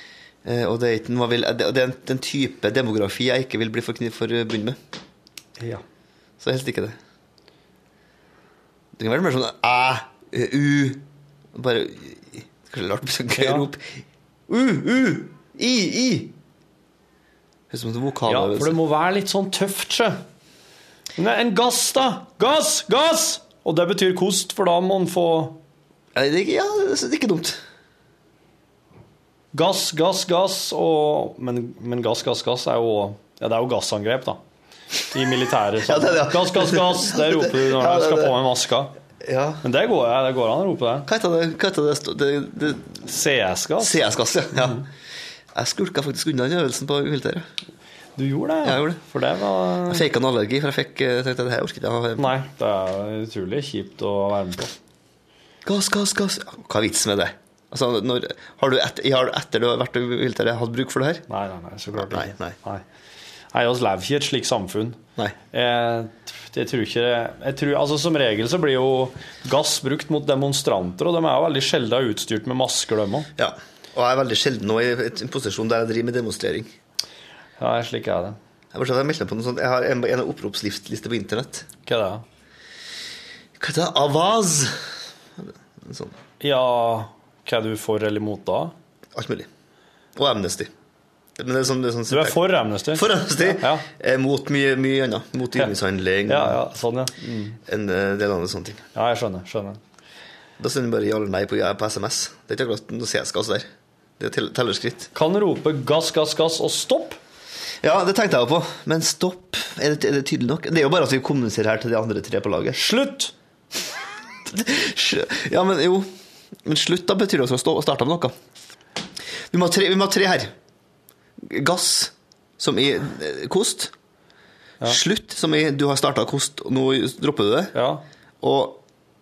Eh, Og det er, ikke noe jeg vil, det det er en- det er en type demografi jeg ikke vil bli forkni- forbundet med. Ja. Så helst ikke det. Det kan være mer sånn æ, u Bare Kanskje rart med sånn gøy Ja. rop. U, u, i, i. Høres ut som en sånn Ja, vokaløvelse. for det må være litt sånn tøft, sjø. Nei, en gass, da! Gass! Gass! Og det betyr kost, for da må en få Ja, det er ikke, ja, det er ikke dumt. Gass, gass, gass og Men, men gass, gass, gass er jo Ja, det er jo gassangrep, da. I militæret. Ja, det er det, ja. Gass, gass, gass! Det roper du når Ja, du det er skal det. på med maska. Ja. Men det går, ja, det går an å rope det. Hva heter det? Hva heter det? sto- det, det CS-gass. CS-gass, ja. ja. Jeg skulka faktisk unna den øvelsen på militæret. Du gjorde det? Ja, jeg gjorde det. For det var Jeg faka en allergi, for jeg fikk eh, tenkte at det her orket jeg ikke. Nei, det er utrolig kjipt å være med på. Gass, gass, gass. Hva er vitsen med det? Altså, når, har, du et, har du etter du har vært viltere, hatt bruk for det her? Nei, nei, nei så klart ikke. Nei, nei. Nei, oss lever ikke i et slikt samfunn. Nei. Jeg, jeg tror ikke jeg tror, altså Som regel så blir jo gass brukt mot demonstranter, og de er jo veldig sjelden utstyrt med masker, de òg. Ja. Og jeg er veldig sjelden nå i en posisjon der jeg driver med demonstrering. Ja, slik er det. Jeg, forstår, at jeg, meldte meg på noe sånt. jeg har en, en oppropsliste på internett. Hva er det? Hva er det? Avaz? Sånn. Ja Hva er du for eller imot da? Alt mulig. Og Amnesty. Men det er sånn, det er sånn Du er for Amnesty? For Amnesty. Eh, Mot mye, mye annet. Mot dyremishandling. Ja, ja, sånn, ja. En eh, del andre sånne ting. Ja, jeg skjønner. skjønner. Da sender du bare ja eller nei på, eh, på SMS. Det er ikke akkurat noe CS-gass der. Det er tell- tellerskritt. Kan rope 'gass, gass, gass' og 'stopp'? Ja, det tenkte jeg jo på. Men stopp, er det, er det tydelig nok? Det er jo bare at vi kommuniserer her til de andre tre på laget. Slutt! ja, men jo. Men slutt, da betyr det også å stå- å starte med noe. Vi må ha tre, vi må ha tre her. Gass, som i eh, kost. Slutt, som i du har starta kost, og nå dropper du det. Og